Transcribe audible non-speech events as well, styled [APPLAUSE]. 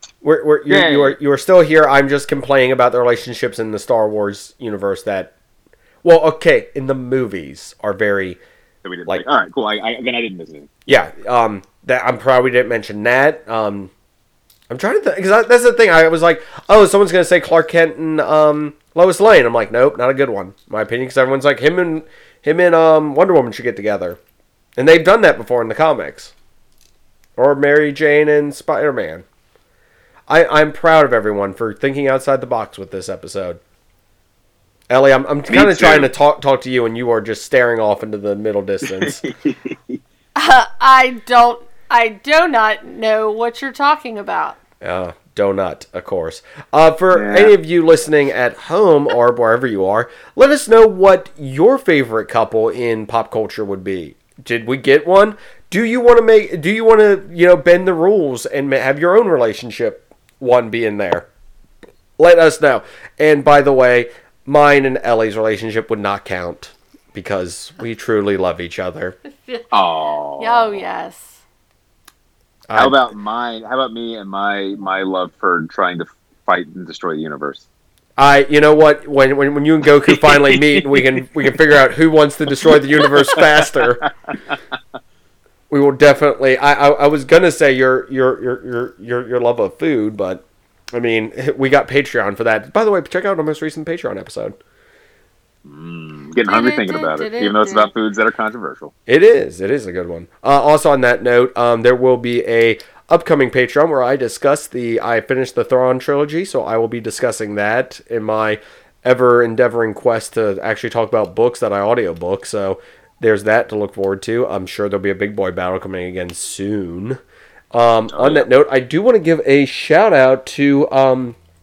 We're, we're, you're, Yay. you are you are still here. I'm just complaining about the relationships in the Star Wars universe that, well, okay, in the movies are very That we did. Like- Like, all right, cool. I, I then I didn't miss anything. Yeah, um, that I'm proud we didn't mention that. Um, I'm trying to think because that's the thing. I was like, oh, someone's gonna say Clark Kent and um, Lois Lane. I'm like, nope, not a good one, in my opinion. Because everyone's like him and him and um, Wonder Woman should get together, and they've done that before in the comics. Or Mary Jane and Spider Man. I I'm proud of everyone for thinking outside the box with this episode. Ellie, I'm, I'm kind of trying to talk talk to you, and you are just staring off into the middle distance. [LAUGHS] [LAUGHS] I don't. I do not know what you're talking about. Uh, donut, of course. Uh, for Yeah. any of you listening at home or wherever you are, let us know what your favorite couple in pop culture would be. Did we get one? Do you want to make? Do you want to you know bend the rules and have your own relationship one be in there? Let us know. And by the way, mine and Ellie's relationship would not count because we truly love each other. [LAUGHS] Oh. Oh yes. I- How about mine? How about me and my my love for trying to fight and destroy the universe? I, you know what? When, when when you and Goku finally [LAUGHS] meet, we can we can figure out who wants to destroy the universe faster. [LAUGHS] We will definitely. I, I, I was gonna say your your your your your your love of food, but I mean we got Patreon for that. By the way, check out our most recent Patreon episode. I'm getting hungry thinking about it, even though it's about foods that are controversial. It is. It is a good one. Uh, also, on that note, um, there will be a upcoming Patreon where I discuss the. I finished the Thrawn trilogy, so I will be discussing that in my ever endeavoring quest to actually talk about books that I audiobook. So there's that to look forward to. I'm sure there'll be a big boy battle coming again soon. Um, on that note, I do want to give a shout out to um,